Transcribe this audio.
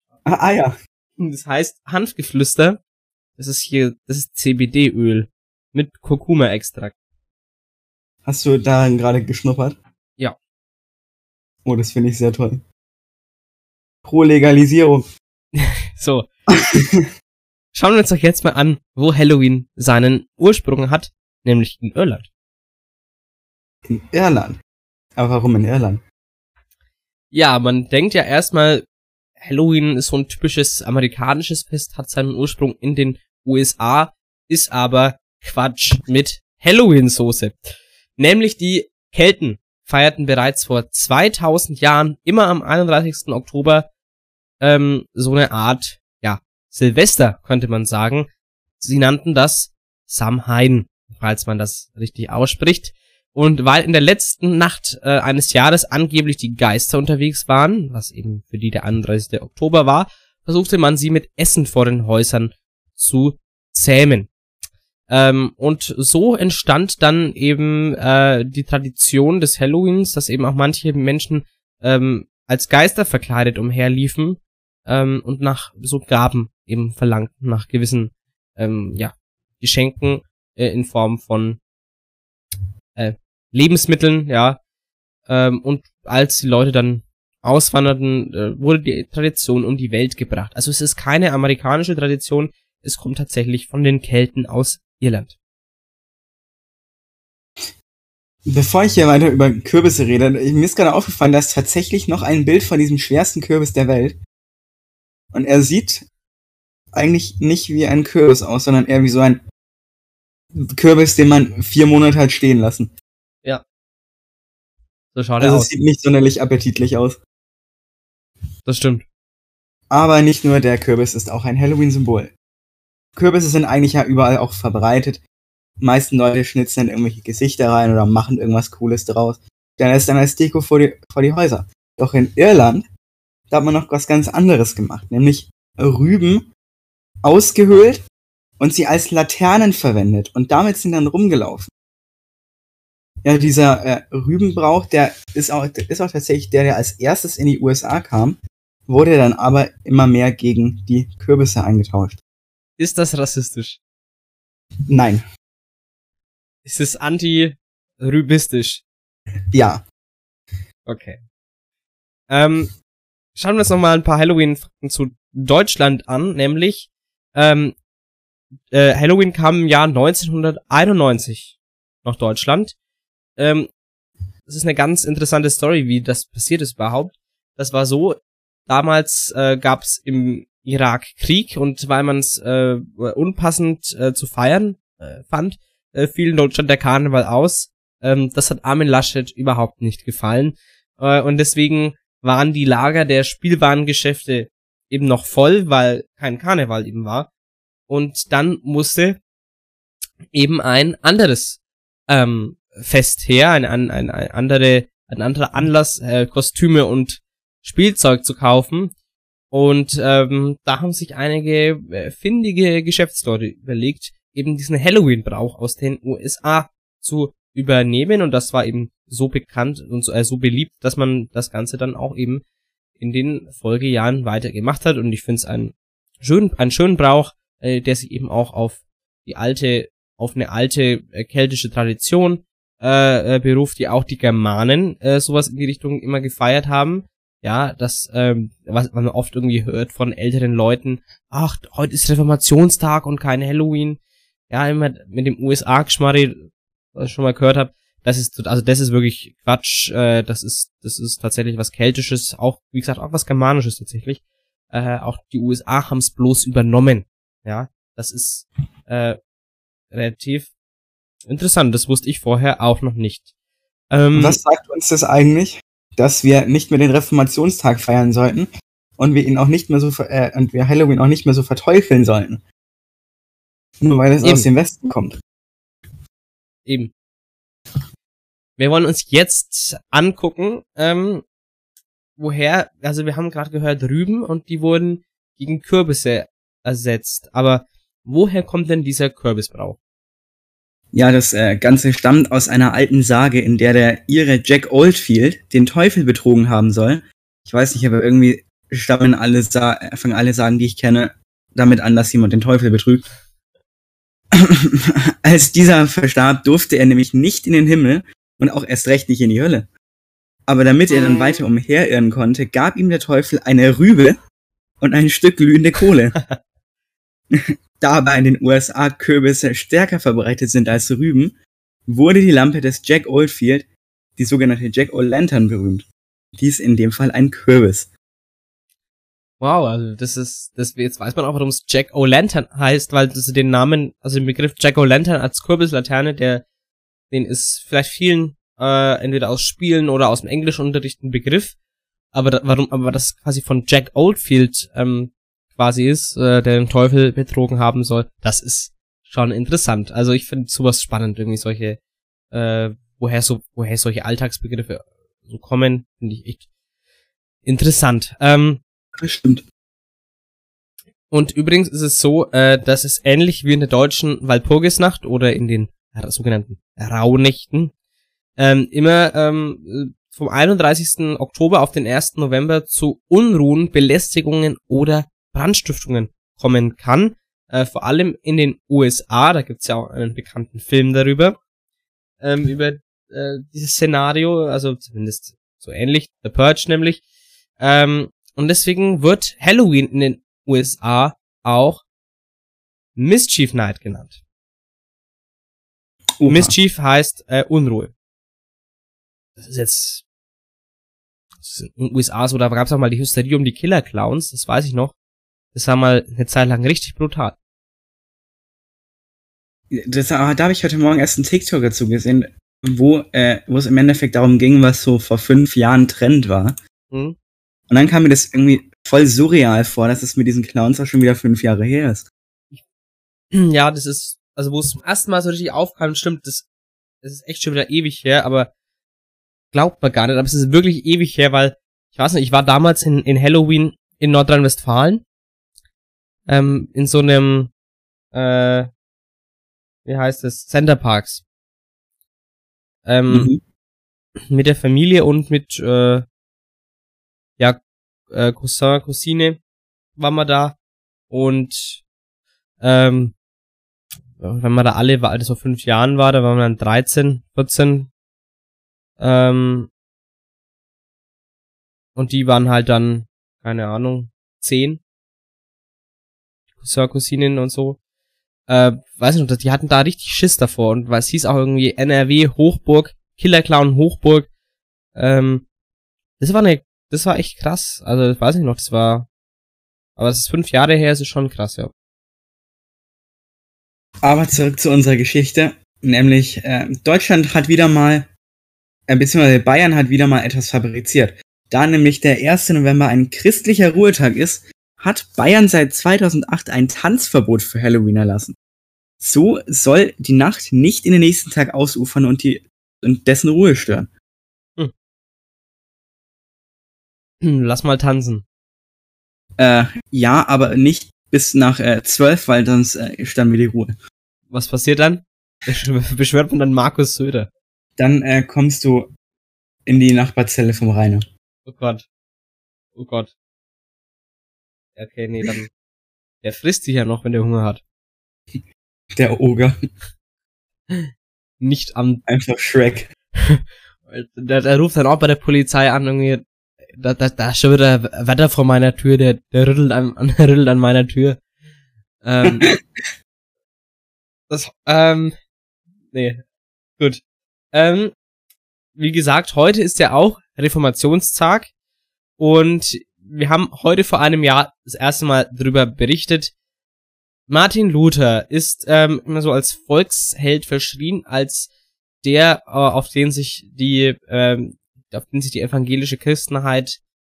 Ah, ah ja. das heißt Hanfgeflüster. Das ist hier, das ist CBD-Öl. mit Kurkuma-Extrakt. Hast du daran gerade geschnuppert? Ja. Oh, das finde ich sehr toll. Pro Legalisierung. So. Schauen wir uns doch jetzt mal an, wo Halloween seinen Ursprung hat, nämlich in Irland. In Irland. Aber warum in Irland? Ja, man denkt ja erstmal, Halloween ist so ein typisches amerikanisches Fest, hat seinen Ursprung in den USA, ist aber Quatsch mit Halloween-Soße. Nämlich die Kelten feierten bereits vor 2000 Jahren immer am 31. Oktober ähm, so eine Art, ja, Silvester, könnte man sagen. Sie nannten das Samhain, falls man das richtig ausspricht. Und weil in der letzten Nacht äh, eines Jahres angeblich die Geister unterwegs waren, was eben für die der 31. Oktober war, versuchte man sie mit Essen vor den Häusern zu zähmen. Ähm, und so entstand dann eben äh, die Tradition des Halloweens, dass eben auch manche Menschen ähm, als Geister verkleidet umherliefen ähm, und nach so Gaben eben verlangten, nach gewissen ähm, ja, Geschenken äh, in Form von äh, Lebensmitteln, ja. Ähm, und als die Leute dann auswanderten, äh, wurde die Tradition um die Welt gebracht. Also es ist keine amerikanische Tradition, es kommt tatsächlich von den Kelten aus Irland. Bevor ich hier weiter über Kürbisse rede, mir ist gerade aufgefallen, dass tatsächlich noch ein Bild von diesem schwersten Kürbis der Welt. Und er sieht eigentlich nicht wie ein Kürbis aus, sondern eher wie so ein Kürbis, den man vier Monate hat stehen lassen. So schaut Also er es aus. sieht nicht sonderlich appetitlich aus. Das stimmt. Aber nicht nur der Kürbis ist auch ein Halloween-Symbol. Kürbisse sind eigentlich ja überall auch verbreitet. Die meisten Leute schnitzen dann irgendwelche Gesichter rein oder machen irgendwas Cooles draus. Dann ist dann als Deko vor die, vor die Häuser. Doch in Irland, da hat man noch was ganz anderes gemacht, nämlich Rüben ausgehöhlt und sie als Laternen verwendet und damit sind dann rumgelaufen. Ja, dieser äh, Rübenbrauch, der ist auch, der ist auch tatsächlich der, der als erstes in die USA kam, wurde dann aber immer mehr gegen die Kürbisse eingetauscht. Ist das rassistisch? Nein, Ist es anti-rübistisch? ja. Okay. Ähm, schauen wir uns noch mal ein paar Halloween-Fakten zu Deutschland an, nämlich ähm, äh, Halloween kam im Jahr 1991 nach Deutschland. Ähm, das ist eine ganz interessante Story, wie das passiert ist überhaupt. Das war so, damals äh, gab es im Irak Krieg und weil man es äh, unpassend äh, zu feiern äh, fand, äh, fiel in Deutschland der Karneval aus. Ähm, das hat Armin Laschet überhaupt nicht gefallen. Äh, und deswegen waren die Lager der Spielwarengeschäfte eben noch voll, weil kein Karneval eben war. Und dann musste eben ein anderes ähm, Fest her, ein, ein, ein, andere, ein anderer Anlass, äh, Kostüme und Spielzeug zu kaufen. Und ähm, da haben sich einige äh, findige Geschäftsleute überlegt, eben diesen Halloween-Brauch aus den USA zu übernehmen. Und das war eben so bekannt und so, äh, so beliebt, dass man das Ganze dann auch eben in den Folgejahren weitergemacht hat. Und ich finde es einen schönen, einen schönen Brauch, äh, der sich eben auch auf die alte, auf eine alte äh, keltische Tradition äh, äh, beruft, die auch die Germanen äh, sowas in die Richtung immer gefeiert haben. Ja, das, ähm, was man oft irgendwie hört von älteren Leuten, ach, heute ist Reformationstag und kein Halloween. Ja, immer mit dem USA-Geschmarri, was ich schon mal gehört habe, das ist, also das ist wirklich Quatsch, äh, das ist, das ist tatsächlich was Keltisches, auch, wie gesagt, auch was Germanisches tatsächlich. Äh, auch die USA haben es bloß übernommen. Ja, das ist äh, relativ interessant, das wusste ich vorher auch noch nicht. Ähm, Was sagt uns das eigentlich? Dass wir nicht mehr den Reformationstag feiern sollten und wir ihn auch nicht mehr so äh, und wir Halloween auch nicht mehr so verteufeln sollten. Nur weil es Eben. aus dem Westen kommt. Eben. Wir wollen uns jetzt angucken, ähm, woher, also wir haben gerade gehört Rüben und die wurden gegen Kürbisse ersetzt. Aber woher kommt denn dieser Kürbisbrauch? Ja, das äh, Ganze stammt aus einer alten Sage, in der der Ire Jack Oldfield den Teufel betrogen haben soll. Ich weiß nicht, aber irgendwie stammen alle, Sa fangen alle Sagen, die ich kenne, damit an, dass jemand den Teufel betrügt. Als dieser verstarb, durfte er nämlich nicht in den Himmel und auch erst recht nicht in die Hölle. Aber damit er dann weiter umherirren konnte, gab ihm der Teufel eine Rübe und ein Stück glühende Kohle. da aber in den USA Kürbisse stärker verbreitet sind als Rüben, wurde die Lampe des Jack Oldfield, die sogenannte Jack O'Lantern, berühmt. Dies in dem Fall ein Kürbis. Wow, also das ist, das jetzt weiß man auch, warum es Jack O'Lantern heißt, weil das den Namen, also den Begriff Jack O'Lantern als Kürbislaterne, der, den ist vielleicht vielen äh, entweder aus Spielen oder aus dem Englischunterricht ein Begriff, aber da, warum, aber das quasi von Jack Oldfield ähm, quasi ist, äh, der den Teufel betrogen haben soll, das ist schon interessant. Also ich finde sowas spannend, irgendwie solche, äh, woher so, woher solche Alltagsbegriffe so kommen, finde ich echt interessant. Ähm, Das stimmt. und übrigens ist es so, äh, dass es ähnlich wie in der deutschen Walpurgisnacht oder in den sogenannten Rauhnächten ähm, immer ähm, vom 31. Oktober auf den 1. November zu Unruhen, Belästigungen oder Brandstiftungen kommen kann. Äh, vor allem in den USA, da gibt's ja auch einen bekannten Film darüber, ähm, über äh, dieses Szenario, also zumindest so ähnlich, The Purge nämlich. Ähm, und deswegen wird Halloween in den USA auch Mischief Night genannt. Oha. Mischief heißt äh, Unruhe. Das ist jetzt das ist in den USA so, da gab es auch mal die Hysterie um die Killer Clowns, das weiß ich noch. Das war mal eine Zeit lang richtig brutal. Das, ah, da habe ich heute Morgen erst einen TikTok dazu gesehen, wo, äh, wo es im Endeffekt darum ging, was so vor fünf Jahren Trend war. Hm? Und dann kam mir das irgendwie voll surreal vor, dass es mit diesen Clowns auch schon wieder fünf Jahre her ist. Ja, das ist, also wo es zum ersten Mal so richtig aufkam, stimmt, das, das ist echt schon wieder ewig her, aber glaubt man gar nicht, aber es ist wirklich ewig her, weil, ich weiß nicht, ich war damals in, in Halloween in Nordrhein-Westfalen, ähm, in so einem, äh, wie heißt es, Center Parks. Ähm, Mhm. mit der Familie und mit, äh, ja, äh, Cousin, Cousine waren wir da und, ähm, wenn man da alle, war, das vor fünf Jahren war, da waren wir dann 13, 14, ähm, und die waren halt dann, keine Ahnung, 10. Cousin, Cousinen und so. Äh, weiß nicht, die hatten da richtig Schiss davor und weil es hieß auch irgendwie NRW Hochburg, Killer Clown Hochburg. Ähm, das war eine, das war echt krass. Also, ich weiß nicht noch, das war, aber es ist fünf Jahre her, es ist schon krass, ja. Aber zurück zu unserer Geschichte. Nämlich, äh, Deutschland hat wieder mal, äh, beziehungsweise Bayern hat wieder mal etwas fabriziert. Da nämlich der 1. November ein christlicher Ruhetag ist, hat Bayern seit 2008 ein Tanzverbot für Halloween erlassen. So soll die Nacht nicht in den nächsten Tag ausufern und die und dessen Ruhe stören. Hm, Lass mal tanzen. Äh, ja, aber nicht bis nach äh, 12, weil sonst äh, ist dann wieder Ruhe. Was passiert dann? Besch- Beschwört man dann Markus Söder. Dann äh, kommst du in die Nachbarzelle vom Rainer. Oh Gott. Oh Gott. Okay, nee, dann. Der frisst sich ja noch, wenn der Hunger hat. Der Oger. Nicht am. Einfach Shrek. Der, der ruft dann auch bei der Polizei an, irgendwie. Da, da, da ist schon wieder Wetter vor meiner Tür, der, der rüttelt an, an, der rüttelt an meiner Tür. Ähm, das, ähm, nee, gut. Ähm, wie gesagt, heute ist ja auch Reformationstag und wir haben heute vor einem Jahr das erste Mal darüber berichtet. Martin Luther ist ähm, immer so als Volksheld verschrien, als der, äh, auf den sich die, ähm, auf den sich die evangelische Christenheit